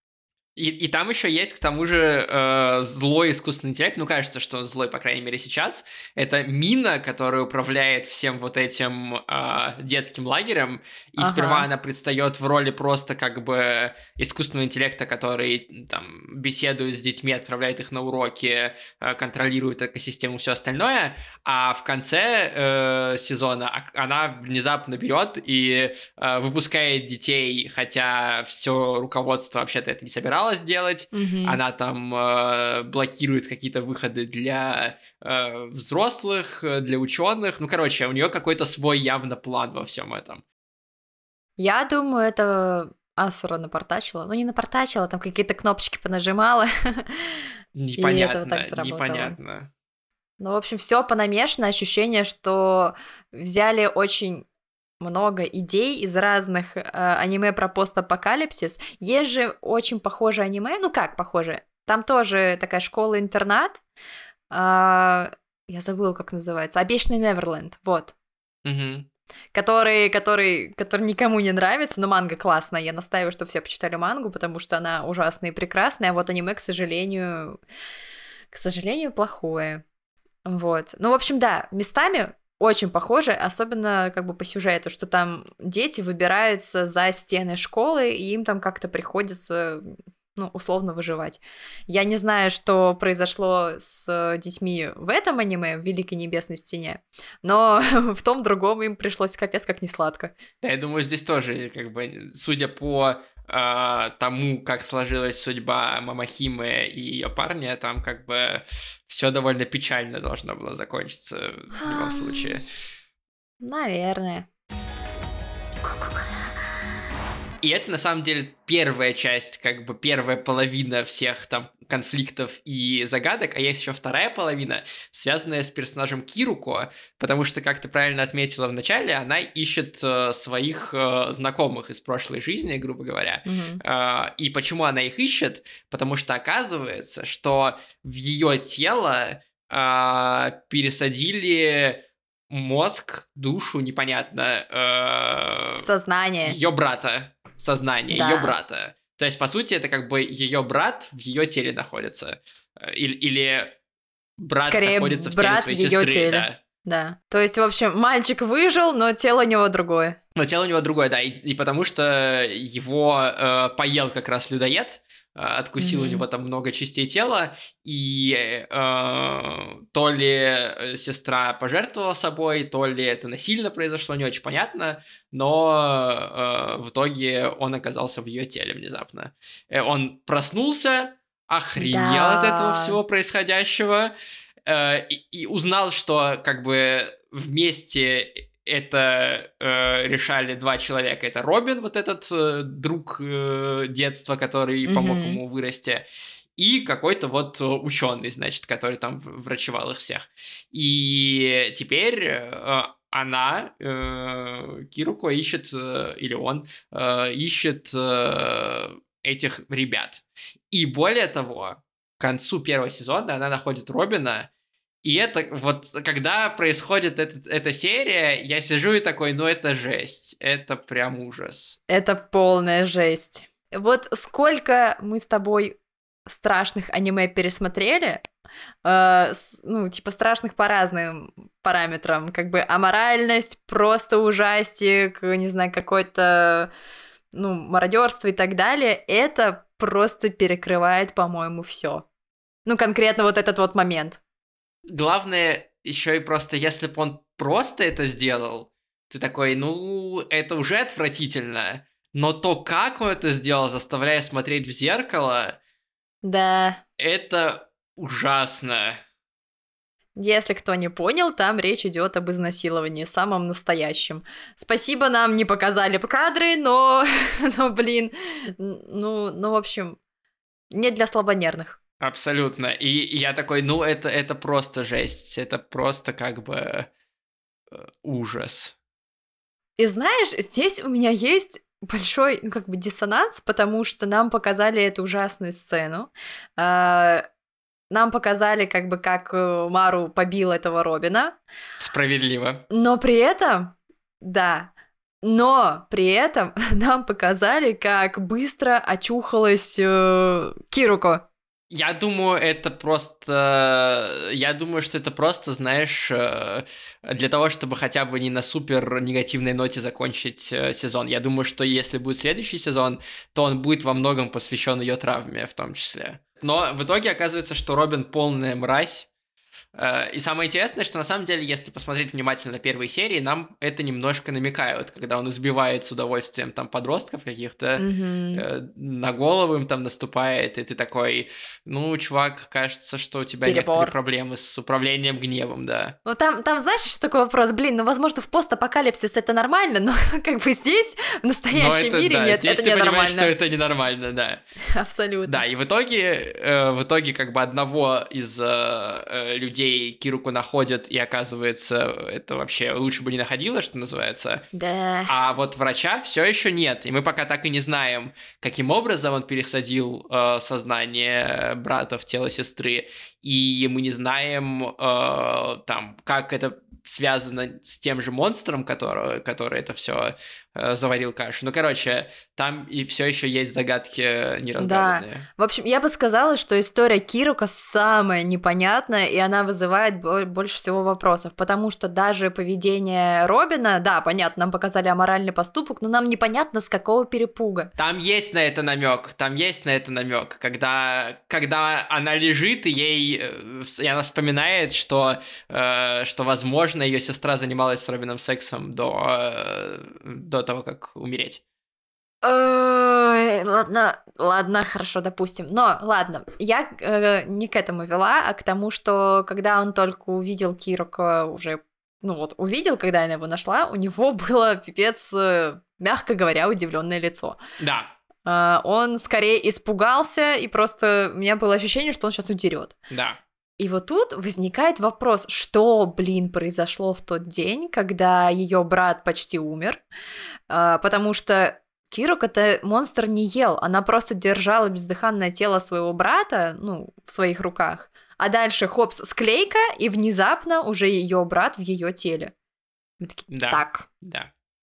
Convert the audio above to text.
И, и там еще есть, к тому же, э, злой искусственный интеллект, ну, кажется, что он злой, по крайней мере, сейчас. Это Мина, которая управляет всем вот этим э, детским лагерем, и Ага. сперва она предстает в роли просто как бы искусственного интеллекта, который там беседует с детьми, отправляет их на уроки, э, контролирует экосистему, все остальное, а в конце э, сезона она внезапно берет и э, выпускает детей, хотя все руководство вообще-то это не собиралось делать. Мгм. Она там э, блокирует какие-то выходы для э, взрослых, э, для ученых. Ну, короче, у нее какой-то свой явно план во всем этом. Я думаю, это Асура напортачила. Ну, не напортачила, там какие-то кнопочки понажимала. Непонятно, так сработало. непонятно. Ну, в общем, все понамешано. Ощущение, что взяли очень много идей из разных э, аниме про постапокалипсис. Есть же очень похожее аниме, ну как похоже, там тоже такая школа-интернат, А, я забыла, как называется, «Обещанный Неверленд», вот, Мгм. который, который, который никому не нравится, но манга классная, я настаиваю, что все почитали мангу, потому что она ужасная и прекрасная, а вот аниме, к сожалению, к сожалению, плохое. Вот. Ну, в общем, да, местами очень похоже, особенно как бы по сюжету, что там дети выбираются за стены школы, и им там как-то приходится, ну, условно выживать. Я не знаю, что произошло с детьми в этом аниме, в Великой Небесной Стене, но в том другом им пришлось капец как несладко. Да, я думаю, здесь тоже, как бы, судя по а, тому, как сложилась судьба Мамахимы и ее парня, там как бы все довольно печально должно было закончиться в любом случае. Наверное. Ку-ку-ку. И это на самом деле первая часть, как бы первая половина всех там конфликтов и загадок, а есть еще вторая половина, связанная с персонажем Кируко, потому что, как ты правильно отметила в начале, она ищет э, своих э, знакомых из прошлой жизни, грубо говоря. Мгм. А, И почему она их ищет? Потому что оказывается, что в ее тело а, пересадили мозг, душу, непонятно, э, Сознание. ее брата, сознание Да. ее брата. То есть, по сути, это как бы ее брат в ее теле находится. Э, Или, или брат Скорее, находится в брат теле своей в сестры, теле. да. Да. То есть, в общем, мальчик выжил, но тело у него другое. Но тело у него другое, да, и, и потому что его э, поел как раз людоед, откусил Мгм. у него там много частей тела, и э, то ли э, сестра пожертвовала собой, то ли это насильно произошло, не очень понятно, но э, в итоге он оказался в ее теле внезапно. Э, он проснулся, охренел от этого Да. всего происходящего, э, и, и узнал, что как бы вместе это э, решали два человека. Это Робин, вот этот э, друг э, детства, который помог Мгм. ему вырасти, и какой-то вот ученый, значит, который там врачевал их всех. И теперь э, она, э, Кируко, ищет, э, или он, э, ищет э, этих ребят. И более того, к концу первого сезона она находит Робина, и это вот, когда происходит этот- эта серия, я сижу и такой, ну это жесть, это прям ужас. Это полная жесть. Вот сколько мы с тобой страшных аниме пересмотрели, э, с- ну, типа страшных по разным параметрам, как бы аморальность, просто ужастик, не знаю, какой-то, ну, мародерство и так далее, это просто перекрывает, по-моему, все. Ну, конкретно вот этот вот момент. Главное, еще и просто, если бы он просто это сделал, ты такой, ну, это уже отвратительно, но то, как он это сделал, заставляя смотреть в зеркало, Да, это ужасно. Если кто не понял, там речь идет об изнасиловании, самом настоящем. Спасибо, нам не показали кадры, но, но блин, ну, ну, в общем, не для слабонервных. Абсолютно. И, я такой, ну, это, это просто жесть. Это просто как бы э, ужас. И знаешь, здесь у меня есть большой, ну, как бы диссонанс, потому что нам показали эту ужасную сцену. А, Нам показали, как бы, как э, Мару побил этого Робина. Справедливо. Но при этом, да, но при этом нам показали, как быстро очухалась э, Кируко. Я думаю, это просто... Я думаю, что это просто, знаешь, э, для того, чтобы хотя бы не на супер негативной ноте закончить э, сезон. Я думаю, что если будет следующий сезон, то он будет во многом посвящен ее травме в том числе. Но в итоге оказывается, что Робин полная мразь. Э, И самое интересное, что на самом деле, если посмотреть внимательно первые серии, нам это немножко намекают, когда он избивает с удовольствием там подростков каких-то, э, на голову им там наступает, и ты такой, ну, чувак, кажется, что у тебя Перебор. некоторые проблемы с управлением гневом, да. Ну там, там, знаешь, еще такой вопрос, блин, ну, возможно, в постапокалипсис это нормально, но как бы здесь, в настоящем это, мире, да, нет, здесь это ты понимаешь, ненормально. что это ненормально, да. Абсолютно. Да, и в итоге, э, в итоге как бы одного из э, людей Кируку находят, и оказывается, это вообще лучше бы не находило, что называется. Да. А вот врача все еще нет, и мы пока так и не знаем, каким образом он пересадил э, сознание брата в тело сестры, и мы не знаем э, там, как это связано с тем же монстром, который, который это все заварил кашу. Ну, короче, там и все еще есть загадки неразгаданные. В общем, я бы сказала, что история Кирука самая непонятная, и она вызывает бо- больше всего вопросов, потому что даже поведение Робина, да, понятно, нам показали аморальный поступок, но нам непонятно, с какого перепуга. Там есть на это намек, там есть на это намек, когда, когда она лежит и ей, э, и она вспоминает, что, э, что возможно ее сестра занималась с Робином сексом до, э, до того, как умереть. Ой, Ладно, ладно, хорошо, допустим. Но ладно, я э, не к этому вела, а к тому, что когда он только увидел Кирука уже, ну вот, увидел, когда она его нашла, у него было пипец, э, мягко говоря, удивленное лицо. Да, А, он скорее испугался, и просто у меня было ощущение, что он сейчас удерет. да. И вот тут возникает вопрос, что, блин, произошло в тот день, когда ее брат почти умер, А, потому что Кирук это монстр не ел, она просто держала бездыханное тело своего брата, ну, в своих руках, а дальше хопс, склейка, и внезапно уже ее брат в ее теле. Мы такие, Да. так, Да.